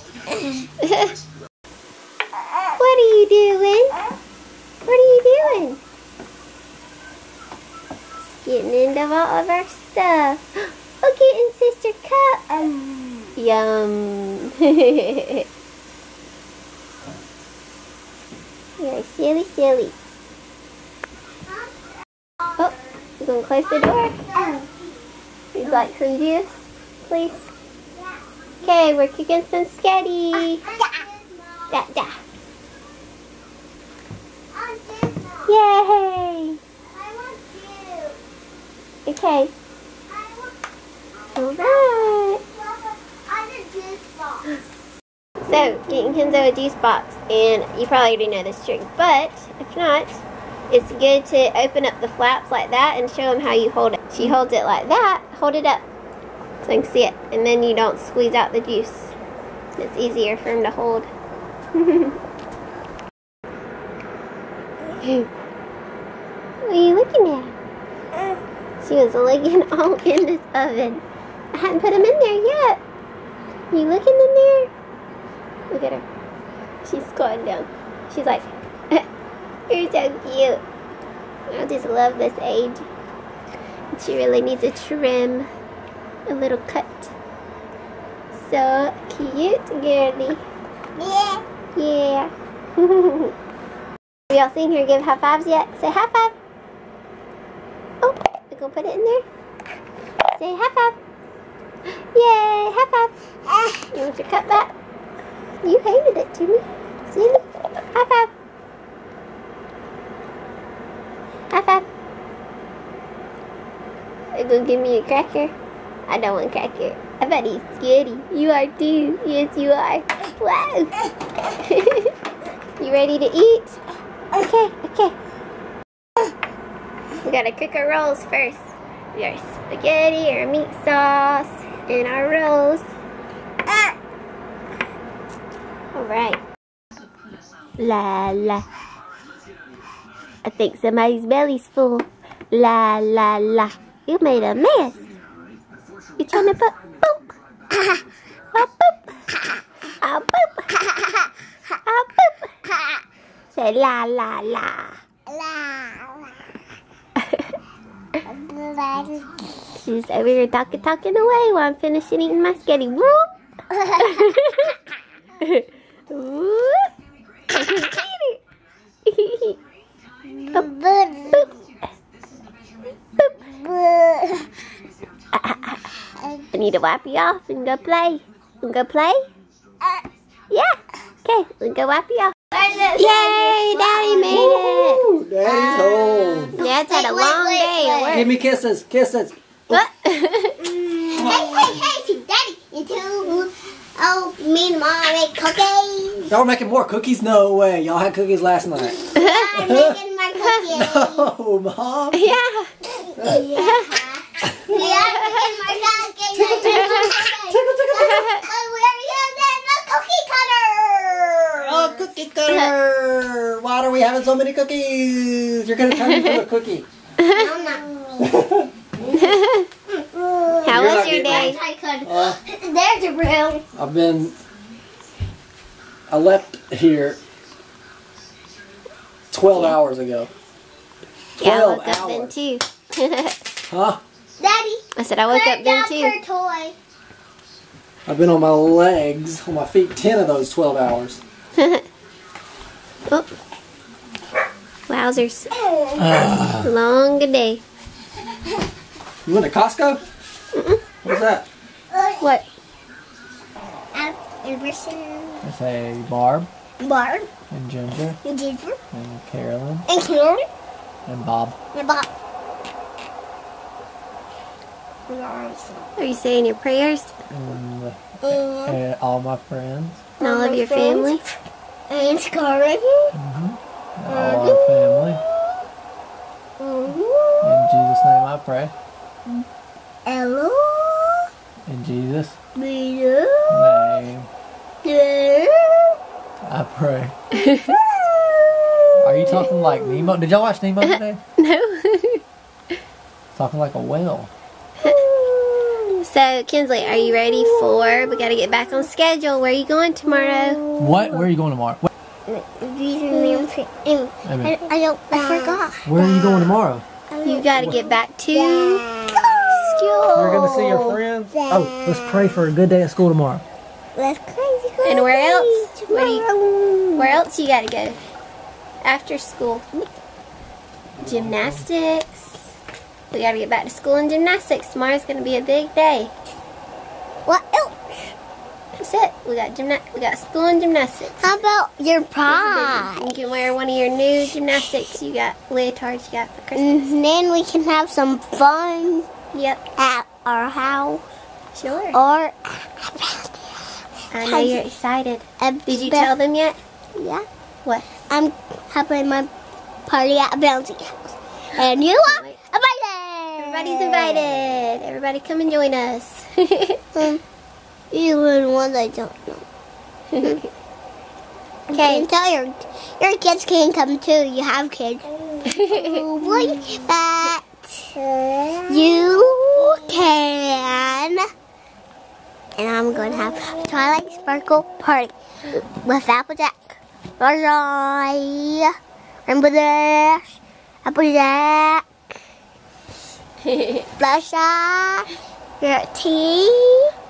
what are you doing? What are you doing? Getting into all of our stuff. Oh, getting sister cup. Um, Yum. You're silly, silly. Oh, you gonna close the door? You'd like some juice, please? Okay, we're cooking some spaghetti. Da, da. Yay! Okay. Alright. So, getting Kinzo a juice box, and you probably already know this trick, but if not, it's good to open up the flaps like that and show him how you hold it. She holds it like that, hold it up so I can see it, and then you don't squeeze out the juice. It's easier for him to hold. what are you looking at? She was looking all in this oven. I hadn't put them in there yet. Are You looking in there? Look at her. She's squatting down. She's like, you're so cute. I just love this age. She really needs a trim, a little cut. So cute, girly. Yeah. Yeah. Have y'all seen her give high fives yet? Say high five. Oh, we're gonna put it in there. Say high five. Yay, high five. You want your cup back? You hated it to me. See? High five. High five. Are you gonna give me a cracker? I don't want cracker. I bet he's skinny. You are too. Yes, you are. Wow. you ready to eat? Okay, okay. We gotta cook our rolls first. We got our spaghetti, our meat sauce, and our rolls. Alright. La la. I think somebody's belly's full. La la la. You made a mess. You trying to put poop? Oh poop. Oh poop. Oh poop. Say la la la. She's over here talking, talking away while I'm finishing eating my spaghetti. Whoop! Whoop! Eat it. Boop, boop. Boop. I need to wipe you off and go play. And go play? Uh, yeah. Okay, let's go wipe you off. Yay! Daddy made it. Woo, Daddy's uh, home. Dad's had a Wait, long wait, day wait. work. Give me kisses, kisses. What? Hey, hey, hey, to daddy, you two. Oh, me and mom make cookies. Y'all making more cookies? No way. Y'all had cookies last night. I'm making my cookies. No, mom. yeah. Yeah. Yeah, I'm making my cookies. I'm making my cookies. Oh, we're using the cookie cutter. Oh, cookie cutter. Why are we having so many cookies? You're gonna turn into a cookie. I'm not. How You're was not your day? I could. Uh, There's a room. I've been. I left here 12 12 ago. Yeah, I 12 woke up then hours. too. Huh? Daddy, I said I woke up then too. her toy. I've been on my legs, on my feet, 10 of those 12 hours. oh. Wowzers. Ah. Long day. You went to Costco? What's that? What? Anderson, It's a Barb Barb, and Ginger and Ginger, and Carolyn and Carolyn. and Bob. and Bob. Are you saying your prayers? And, And, and all my friends. And all of my your friends. family? and Scarlett. Mm-hmm. All our family. In Jesus' name I pray. Hello. In Jesus' name Hello. I pray. Are you talking like Nemo? Did y'all watch Nemo today? No. Talking like a whale. So, Kinsley, are you ready for? We got to get back on schedule. Where are you going tomorrow? What? Where are you going tomorrow? What? I, I don't. I forgot. Where are you going tomorrow? You got to get back to school. We're going to see your friends. Oh, let's pray for a good day at school tomorrow. Let's crazy. crazy And where else? Where, you, where else you got to go? After school. Gymnastics. We got to get back to school and gymnastics. Tomorrow's going to be a big day. What else? That's it. We got gymna- We got school and gymnastics. How about your busy. You can wear one of your new gymnastics you got, leotards you got for Christmas. And then we can have some fun Yep, at our house sure. or I know you're excited. Did you tell them yet? Yeah. What? I'm having my party at Bouncy House. And you are. Everybody's invited. Everybody come and join us. Um, even ones I don't know. okay. And tell your your kids can come too. You have kids. That you can. And I'm going to have a Twilight Sparkle party with Applejack, Roy, Rainbow Dash, Applejack, Blusha, your tea,